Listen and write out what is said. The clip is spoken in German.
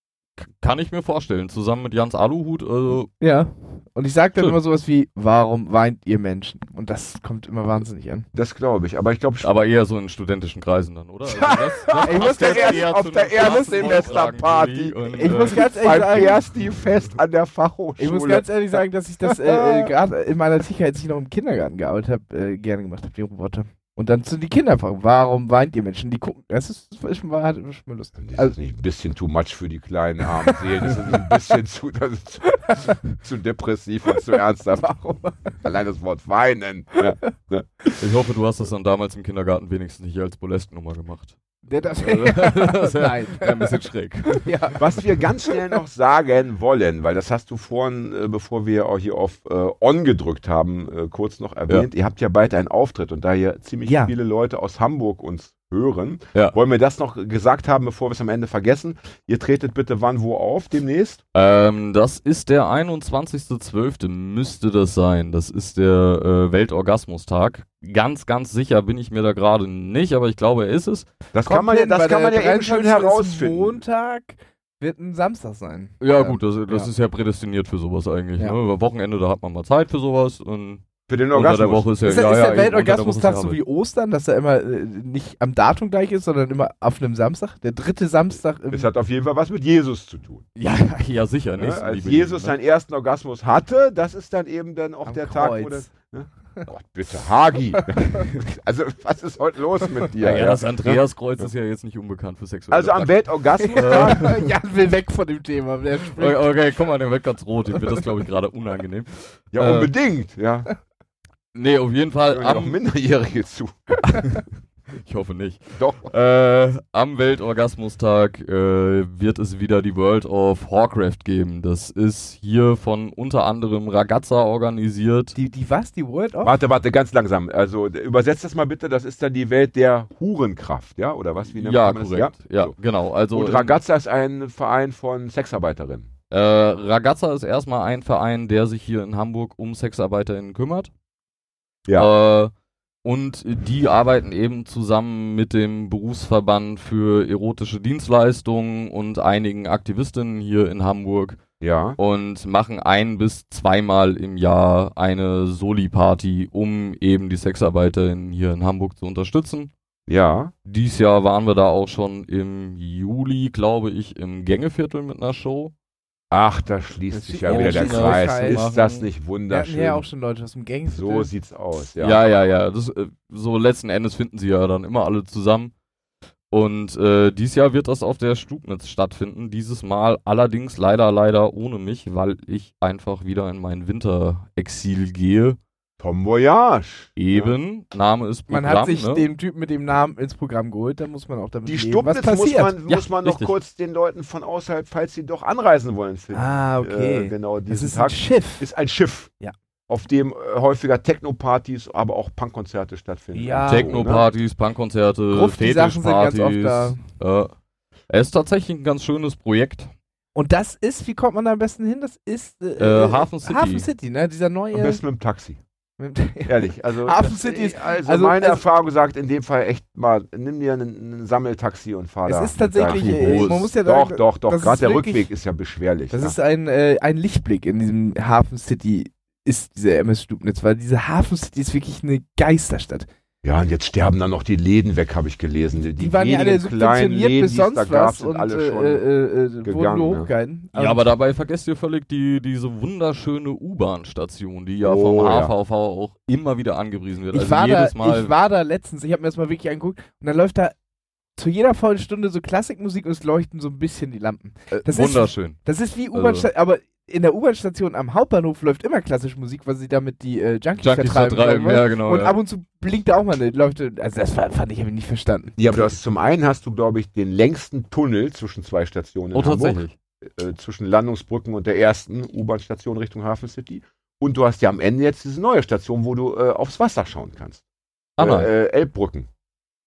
Kann ich mir vorstellen. Zusammen mit Jans Aluhut. Also, Ja. Und ich sage dann Schön. immer sowas wie, warum weint ihr Menschen? Und das kommt immer wahnsinnig an. Das glaube ich. Aber ich glaube, aber eher so in studentischen Kreisen dann, oder? Also das, das Ich muss erst- eher auf der und, Ich äh, muss ganz ehrlich sagen, Ersti-Fest an der Fachhochschule. ich muss ganz ehrlich sagen, dass ich das äh, äh, gerade in meiner Zeit, als ich noch im Kindergarten gearbeitet habe, äh, gerne gemacht habe, die Roboter. Und dann zu die Kinder fragen, warum weint ihr Menschen? Die gucken, das ist, das ist mal, hat schon mal Lust. Das ist Also, nicht ein bisschen too much für die kleinen armen Seelen. Das ist ein bisschen zu, das ist zu, zu depressiv und zu ernsthaft. warum? Allein das Wort weinen. Ja. Ich hoffe, du hast das dann damals im Kindergarten wenigstens nicht als Burlesque-Nummer gemacht. Der das, das Nein. wär ein bisschen schräg. ja. Was wir ganz schnell noch sagen wollen, weil das hast du vorhin, äh, bevor wir auch hier auf äh, On gedrückt haben, äh, kurz noch erwähnt. Ihr habt ja bald einen Auftritt und da hier ziemlich Ja. viele Leute aus Hamburg uns hören, Ja. wollen wir das noch gesagt haben, bevor wir es am Ende vergessen. Ihr tretet bitte wann wo auf demnächst? Ähm, das ist der 21.12. müsste das sein. Das ist der äh, Weltorgasmustag. Ganz, ganz sicher bin ich mir da gerade nicht, aber ich glaube, er ist es. Das Kommt kann man, ja- hin, das kann man ja eben schön 23. ist herausfinden. Montag wird ein Samstag sein. Ja, Ja. gut, das, das Ja. ist ja prädestiniert für sowas eigentlich. Ja. Ne? Über Wochenende, da hat man mal Zeit für sowas und Für den unter der Orgasmus. Woche ist ja, Ist, der- ja, ist ja, der der Weltorgasmustag so ja wie Ostern, dass er immer äh, nicht am Datum gleich ist, sondern immer auf einem Samstag? Der dritte Samstag im Es hat auf jeden Fall was mit Jesus zu tun. Ja, ja, sicher. Ja, Nächstenliebe als Jesus ne? seinen ersten Orgasmus hatte, das ist dann eben dann auch am der Kreuz. Tag, wo das. Ne? Gott, bitte, Hagi. also, was ist heute los mit dir? Ja, ja? das Andreaskreuz ist ja jetzt nicht unbekannt für sexuelle Also am Praktiken. Weltorgasmustag. Jan will weg von dem Thema. Okay, okay, guck mal, der wird ganz rot. Dem wird das, glaube ich, gerade unangenehm. ja, Äh, unbedingt. Ja. Nee, auf jeden Fall Hören ja auch am, Minderjährige zu. Ich hoffe nicht. Doch. Äh, am Weltorgasmustag äh, wird es wieder die World of Warcraft geben. Das ist hier von unter anderem Ragazza organisiert. Die, die was? Die World of? Warte, warte, ganz langsam. Also übersetzt das mal bitte. Das ist dann die Welt der Hurenkraft, ja? Oder was? Wie nennt Ja, man das? korrekt. Ja, So. genau. Also Und Ragazza ist ein Verein von Sexarbeiterinnen. Äh, Ragazza ist erstmal ein Verein, der sich hier in Hamburg um SexarbeiterInnen kümmert. Ja. Äh, und die arbeiten eben zusammen mit dem Berufsverband für erotische Dienstleistungen und einigen Aktivistinnen hier in Hamburg Ja. und machen ein bis zweimal im Jahr eine Soli-Party, um eben die SexarbeiterInnen hier in Hamburg zu unterstützen. Ja. Dies Jahr waren wir da auch schon im Juli, glaube ich, im Gängeviertel mit einer Show. Ach, da schließt Das sich ja ja wieder der Kreis. Ist das nicht wunderschön? ja auch schon Leute aus dem Gang. so sieht's aus. Ja. Ja, ja, ja. Das, äh, so letzten Endes finden sie ja dann immer alle zusammen. Und äh, dieses Jahr wird das auf der Stubnitz stattfinden. Dieses Mal allerdings leider, leider ohne mich, weil ich einfach wieder in mein Winterexil gehe. Tom Voyage. Eben, Name ist Programm. Man hat sich ne? den Typen mit dem Namen ins Programm geholt, da muss man auch damit Die leben. Stubnitz Was muss passiert? man, Ja, muss man noch kurz den Leuten von außerhalb, falls sie doch anreisen wollen, finden. Ah, okay. Äh, genau, das ist Tag ein Schiff. ist ein Schiff. Ja. Auf dem äh, häufiger Techno-Partys, aber auch Punkkonzerte stattfinden. Ja. Ne? Techno-Partys, Punkkonzerte, Gruft, die Sachen sind ganz oft Fetischpartys. Äh, es ist tatsächlich ein ganz schönes Projekt. Und das ist, wie kommt man da am besten hin? Das ist äh, Äh, Hafen City. Hafen City, ne? Dieser neue. Am besten mit dem Taxi. Ehrlich. Also, Hafen City ist- Also, also- meine also- Erfahrung sagt, in dem Fall echt mal, nimm dir ein, Sammeltaxi und fahr es da. ist tatsächlich, äh, man muss ja Doch, sagen, doch, doch. das Gerade der wirklich- Rückweg ist ja beschwerlich. Das ja. ist ein, äh, ein Lichtblick in diesem Hafen City, ist diese MS Stubnitz, weil diese Hafen City ist wirklich eine Geisterstadt. Ja, und jetzt sterben dann noch die Läden weg, habe ich gelesen. Die, Die, waren ja alle subventioniert Läden, bis sonst was und alle äh, schon. äh, äh, wurden gegangen, nur ja. hochgehalten. Ja, aber dabei vergesst ihr völlig die, diese wunderschöne U-Bahn-Station, die ja Oh, vom ja. HVV auch immer wieder angepriesen wird. ich, also war da, ich war da letztens, ich habe mir das mal wirklich angeguckt und dann läuft da zu jeder vollen Stunde so Klassikmusik und es leuchten so ein bisschen die Lampen. äh, das ist- wunderschön. Das ist wie Also- U-Bahn, aber in der U-Bahn-Station am Hauptbahnhof läuft immer klassische Musik, weil sie damit die äh, Junkies, Junkies vertreiben. vertreiben, wollen. ja genau. und ja. ab und zu blinkt da auch mal eine Leuchte. Also das war, fand ich, habe ich nicht verstanden. Ja, aber du hast zum einen hast du, glaube ich, den längsten Tunnel zwischen zwei Stationen in oh, Hamburg. tatsächlich. äh, zwischen Landungsbrücken und der ersten U-Bahn-Station Richtung Hafen City. Und du hast ja am Ende jetzt diese neue Station, wo du äh, aufs Wasser schauen kannst. Äh, äh, Elbbrücken.